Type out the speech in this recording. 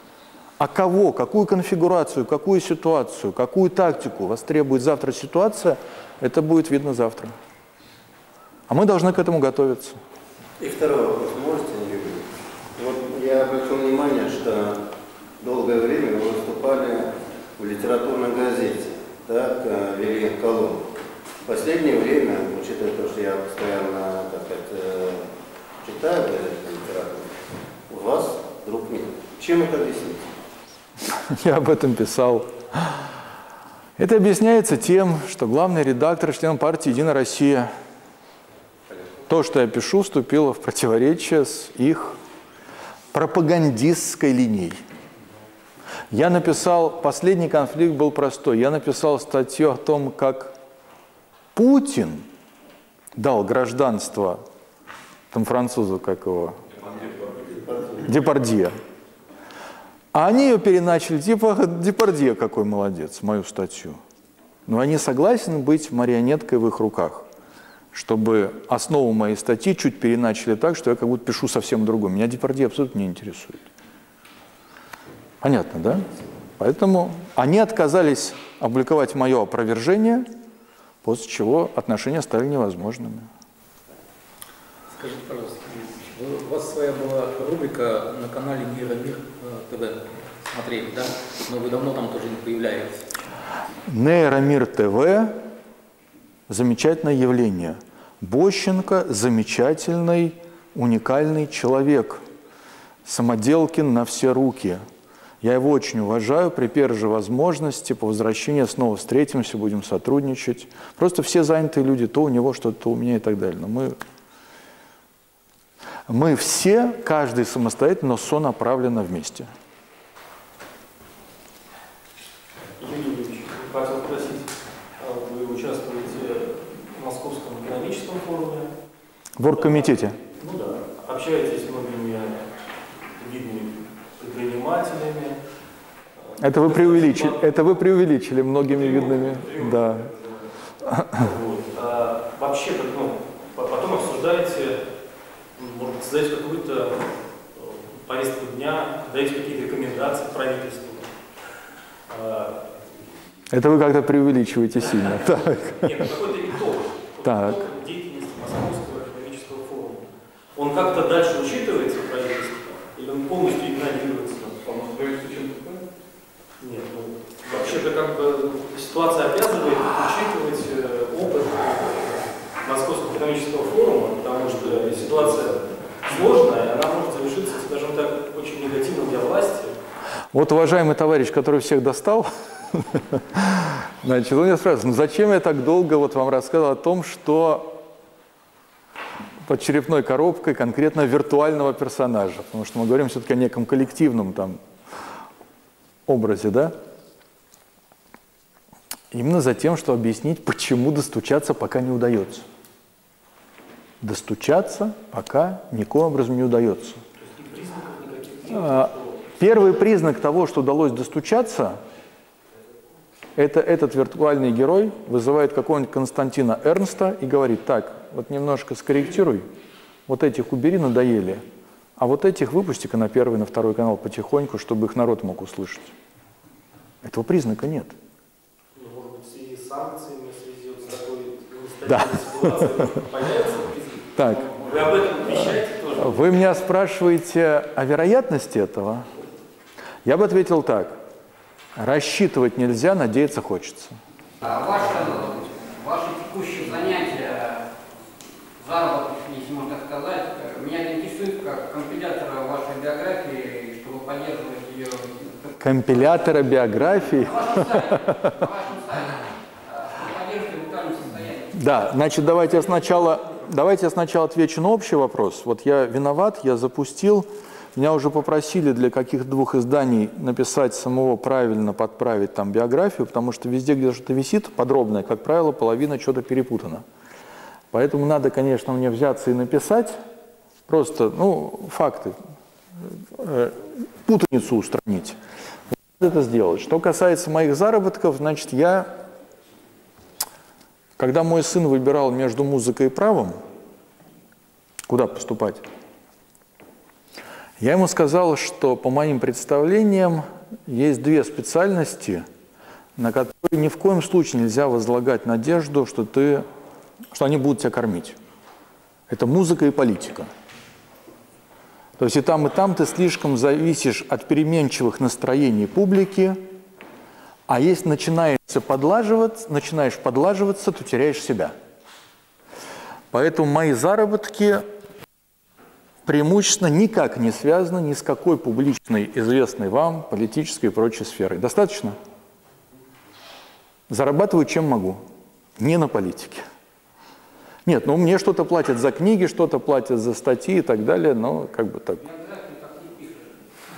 А кого, какую конфигурацию, какую ситуацию, какую тактику вас требует завтра ситуация, это будет видно завтра. А мы должны к этому готовиться. И второй вопрос, можете, Юрий? Вот я обратил внимание, что долгое время вы выступали в литературной газете, так, э, вели колонну. В последнее время, учитывая то, что я постоянно, так сказать, э, читаю литературу, у вас вдруг нет. Чем это объяснить? Я об этом писал. Это объясняется тем, что главный редактор, член партии «Единая Россия», то, что я пишу, вступило в противоречие с их пропагандистской линией. Я написал, последний конфликт был простой, я написал статью о том, как Путин дал гражданство там французу, как его, Депардье. А они ее переначали, типа Депардье какой молодец, мою статью. Но они согласны быть марионеткой в их руках, чтобы основу моей статьи чуть переначали так, что я как будто пишу совсем другое. Меня Депардье абсолютно не интересует. Понятно, да? Поэтому они отказались опубликовать мое опровержение, после чего отношения стали невозможными. Скажите, пожалуйста, у вас своя была рубрика на канале Нейромир э, ТВ. Смотрели, да? Но вы давно там тоже не появляетесь. Нейромир ТВ – замечательное явление. Бощенко – замечательный, уникальный человек. Самоделкин на все руки. Я его очень уважаю. При первой же возможности по возвращении снова встретимся, будем сотрудничать. Просто все занятые люди, то у него что-то, то у меня и так далее. Но мы, мы все, каждый самостоятельно, но сонаправленно вместе. Юрий Юрьевич, хотел спросить, а вот вы участвуете в Московском экономическом форуме, В оргкомитете. ну да, общаетесь с многими видными предпринимателями. Это вы преувеличили, это вы преувеличили многими видными. Да. Вот. А вообще, ну, по- потом обсуждаете, может быть, создаете какую-то э, повестку дня, даете какие-то рекомендации правительству. А, Это вы как-то преувеличиваете сильно. Так. Нет, какой-то итог. Так. Итог деятельности Московского экономического форума. Он как-то дальше учитывается правительством? Или он полностью игнорируется? По-моему, правительство чем-то такое? Нет, ну, вообще-то как бы ситуация обязывает учитывать э, опыт Московского экономического форума, потому что ситуация сложная, она может завершиться, скажем так, очень негативно для власти. Вот уважаемый товарищ, который всех достал, значит, он меня спрашивает, ну зачем я так долго вот вам рассказывал о том, что под черепной коробкой конкретно виртуального персонажа, потому что мы говорим все-таки о неком коллективном там образе, да? Именно за тем, что объяснить, почему достучаться пока не удается. Достучаться пока никаким образом не удается. А, Первый признак того, что удалось достучаться, это этот виртуальный герой вызывает какого-нибудь Константина Эрнста и говорит, так, вот немножко скорректируй, вот этих убери, надоели, а вот этих выпусти-ка на первый, на второй канал потихоньку, чтобы их народ мог услышать. Этого признака нет. Ну, может быть, в связи с санкциями, в связи вот с такой Да. ситуацией появится? Так, Вы об этом вещаете тоже? вы меня спрашиваете о вероятности этого? Я бы ответил так. Рассчитывать нельзя, надеяться хочется. А ваше, ваши текущие занятия, заработок, если можно так сказать, э, меня интересует как компилятора вашей биографии, чтобы поддерживать ее Компилятора биографии. на вашем сайте, на вашем сайте, э. Да, значит, давайте я сначала, давайте я сначала отвечу на общий вопрос. Вот я виноват, я запустил. Меня уже попросили для каких-то двух изданий написать самого правильно, подправить там биографию, потому что везде, где что-то висит подробное, как правило, половина что-то перепутана. Поэтому надо, конечно, мне взяться и написать просто, ну, факты, э, путаницу устранить. Вот это сделать. Что касается моих заработков, значит, я когда мой сын выбирал между музыкой и правом, куда поступать, я ему сказал, что по моим представлениям есть две специальности, на которые ни в коем случае нельзя возлагать надежду, что, ты, что они будут тебя кормить. Это музыка и политика. То есть и там, и там ты слишком зависишь от переменчивых настроений публики, а если начинаешься подлаживаться, начинаешь подлаживаться, то теряешь себя. Поэтому мои заработки преимущественно никак не связаны ни с какой публичной, известной вам, политической и прочей сферой. Достаточно? Зарабатываю, чем могу. Не на политике. Нет, ну мне что-то платят за книги, что-то платят за статьи и так далее, но как бы так.